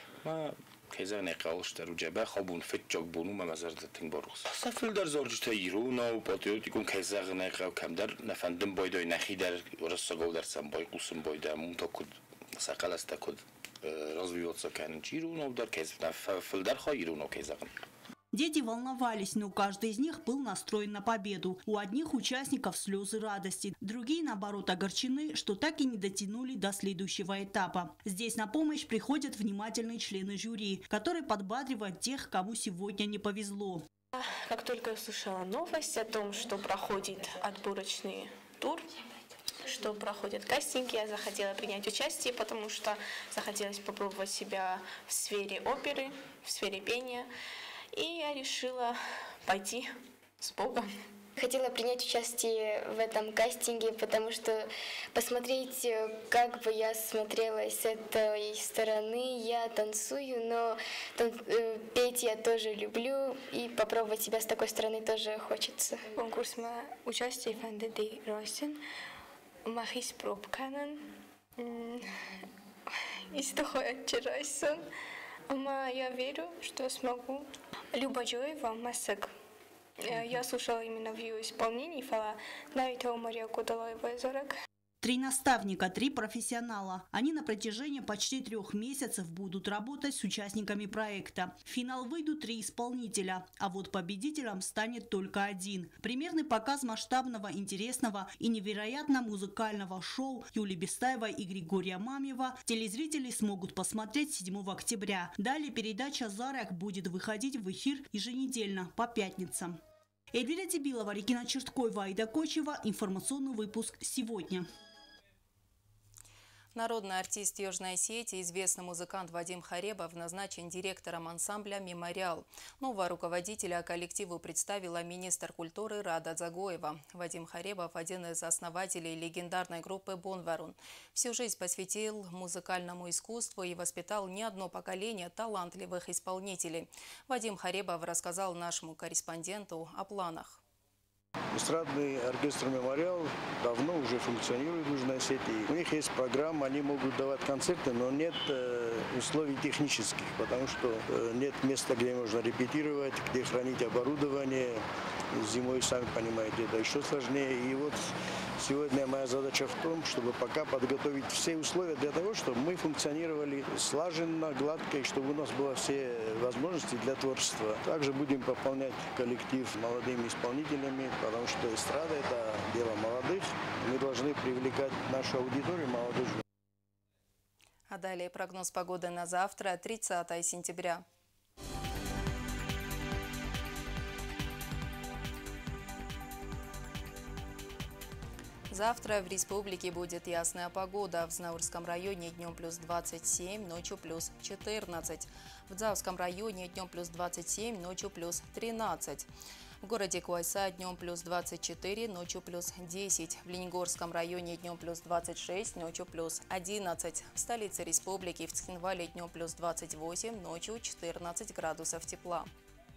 ма кайзагнека оштару ҷаба хобун фетчок бунума мазарда тингборус сафил дар зорҷита ирунав потиотикун кайзагнека камдар нафандим бойдой нахи дар рассагов дар самбой қусумбойда мунтокуд сақаласта куд развиваться канин чирунов дар кайзафилдархо ирунов кайзагнека Дети волновались, но каждый из них был настроен на победу. У одних участников слезы радости, другие, наоборот, огорчены, что так и не дотянули до следующего этапа. Здесь на помощь приходят внимательные члены жюри, которые подбадривают тех, кому сегодня не повезло. Как только я услышала новость о том, что проходит отборочный тур, что проходят кастинги, я захотела принять участие, потому что захотелось попробовать себя в сфере оперы, в сфере пения. И я решила пойти с Богом. Хотела принять участие в этом кастинге, потому что посмотреть, как бы я смотрелась с этой стороны. Я танцую, но э, петь я тоже люблю, и попробовать себя с такой стороны тоже хочется. Конкурс ма участие в Андеди Ройсен, Махис Пробканан, Истохоя Чиройсен. Я верю, что смогу. Люба Джоева, Масек. Я слушала именно в ее исполнении, фала Навитова Мария Кудалаева Зорек. Три наставника, три профессионала. Они на протяжении почти трех месяцев будут работать с участниками проекта. В финал выйдут три исполнителя, а вот победителем станет только один. Примерный показ масштабного, интересного и невероятно музыкального шоу Юли Бестаева и Григория Мамева телезрители смогут посмотреть 7 октября. Далее передача «Заряк» будет выходить в эфир еженедельно по пятницам. Эльвира Дебилова, Регина Черткова, Айда Кочева. Информационный выпуск сегодня. Народный артист Южной Осетии, известный музыкант Вадим Харебов назначен директором ансамбля «Мемориал». Нового руководителя коллективу представила министр культуры Рада Загоева. Вадим Харебов – один из основателей легендарной группы «Бонварун». Всю жизнь посвятил музыкальному искусству и воспитал не одно поколение талантливых исполнителей. Вадим Харебов рассказал нашему корреспонденту о планах. Эстрадный оркестр «Мемориал» давно уже функционирует в Южной Осетии. У них есть программа, они могут давать концерты, но нет э, условий технических, потому что э, нет места, где можно репетировать, где хранить оборудование. Зимой, сами понимаете, это еще сложнее. И вот сегодня моя задача в том, чтобы пока подготовить все условия для того, чтобы мы функционировали слаженно, гладко, и чтобы у нас было все возможности для творчества. Также будем пополнять коллектив молодыми исполнителями, потому что эстрада – это дело молодых. Мы должны привлекать нашу аудиторию молодежь. А далее прогноз погоды на завтра, 30 сентября. Завтра в республике будет ясная погода. В Знаурском районе днем плюс 27, ночью плюс 14. В Дзавском районе днем плюс 27, ночью плюс 13. В городе Куайса днем плюс 24, ночью плюс 10. В Ленигорском районе днем плюс 26, ночью плюс 11. В столице республики в Цхинвале днем плюс 28, ночью 14 градусов тепла.